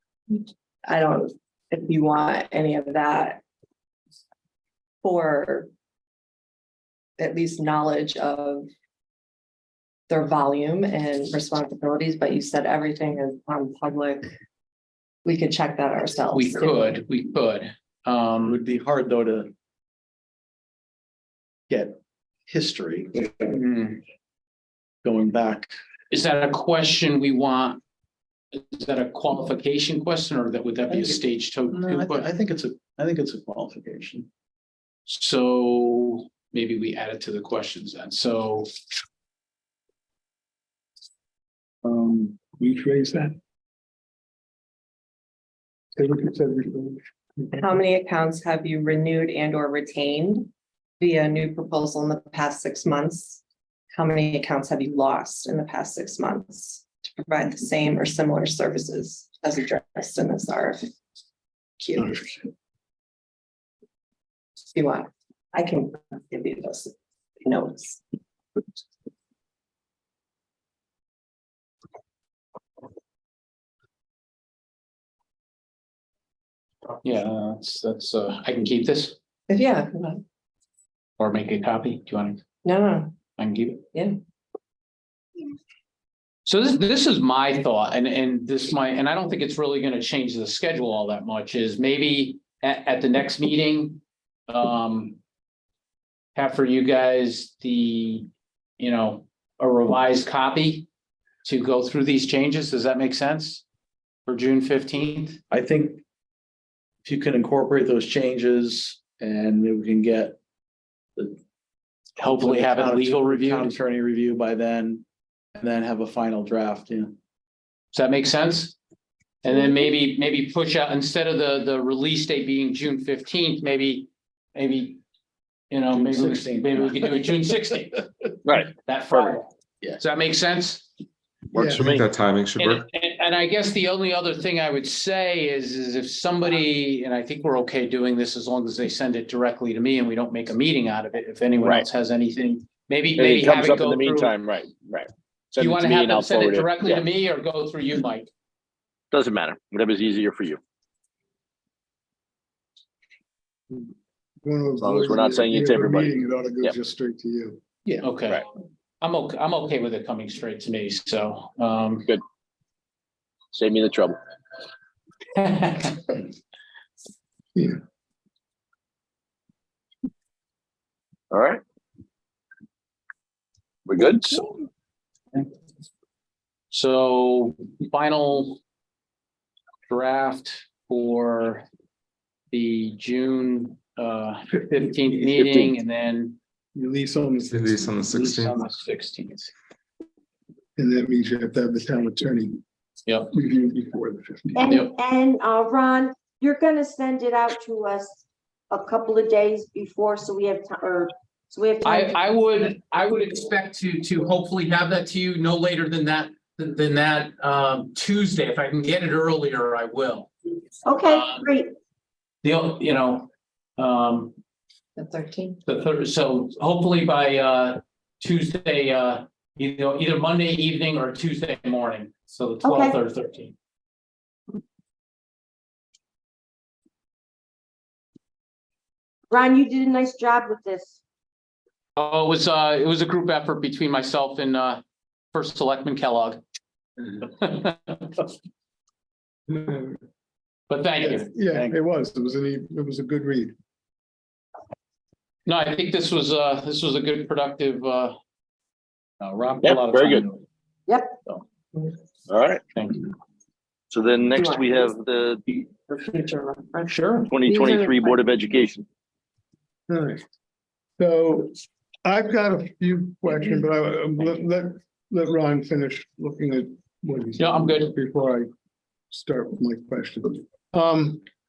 I don't, if you want any of that. For. At least knowledge of. Their volume and responsibilities, but you said everything is on public. We could check that ourselves. We could, we could. It Um, would be hard though to. Get history mm, going back. is that a question we want? Is that a qualification question or that would that be a stage two? No, I, thi- I question? think it's a, I think it's a qualification. So maybe we add it to the questions then. So Um, we raise that. Say what you said before. How many accounts have you renewed and or retained via new proposal in the past six months? How many accounts have you lost in the past six months to provide the same or similar services as addressed in this RFQ? If you want, I can give you those notes. yeah, that's, that's, uh, I can keep this If yeah, if you want. or make a copy. Do you want to? no, no, I can give it. Yeah. So this, this is my thought and, and this might, and I don't think it's really gonna change the schedule all that much is maybe at, at the next meeting. Um. Have for you guys the, you know, a revised copy to go through these changes. Does that make sense? For June fifteenth? I think. If you can incorporate those changes and maybe we can get. Hopefully have a legal review. Town Does attorney review by then, and then have a final draft, yeah. that make sense? And then maybe, maybe push out, instead of the, the release date being June fifteenth, maybe, maybe, you know, June maybe, we- 16th. maybe we could do it June sixteenth. Right. That Friday. Yeah. Does that make sense? Works for me. That timing should And, work. and- and I guess the only other thing I would say is, is if somebody, and I think we're okay doing this as long as they send it directly to me and we don't make a meeting out of it, if anyone Right. else has anything, maybe, Maybe maybe it have comes it up in go the through. meantime, right, right. Do Send you it want to me have and them I'll send it forward directly Yeah, to me or go through you, Mike? Doesn't matter, whatever's easier for you, As long as we're not saying it's everybody. It ought to go Yep. just straight to you. Okay. Right. I'm okay, I'm okay with it coming straight to me, so, um. save me the trouble. All right. We're good? So final draft for the June uh fifteenth meeting and then Release on. the Release on the release on sixteenth. the sixteenth. And that means you have to have the town attorney. Yep. Review before the fifteenth. Yep. And, and, uh, Ron, you're gonna send it out to us a couple of days before, so we have, ti- or, so we have. I time. I would, I would expect to to hopefully have that to you no later than that, than that um Tuesday. If I can get it earlier, I will. Okay, uh, great. The, o- you know, um the thirteen. The third, so hopefully by uh Tuesday, uh, you know, either Monday evening or Tuesday morning, so the Okay. twelfth or thirteenth. Ron, you did a nice job with this. Oh, it was uh, it was a group effort between myself and uh first selectman Kellogg. But thank you. Yeah, it was. It was a, it was a good read. No, I think this was uh, this was a good productive uh. Uh, Rob. Yeah, very good. All right, Thank you. so then next we have the For future reference. Sure. twenty twenty-three Board of Education. All right. So I've got a few questions, but I, um, let, let, let Ron finish looking at what he's. Yeah, I'm good. Before I start with my question. Um,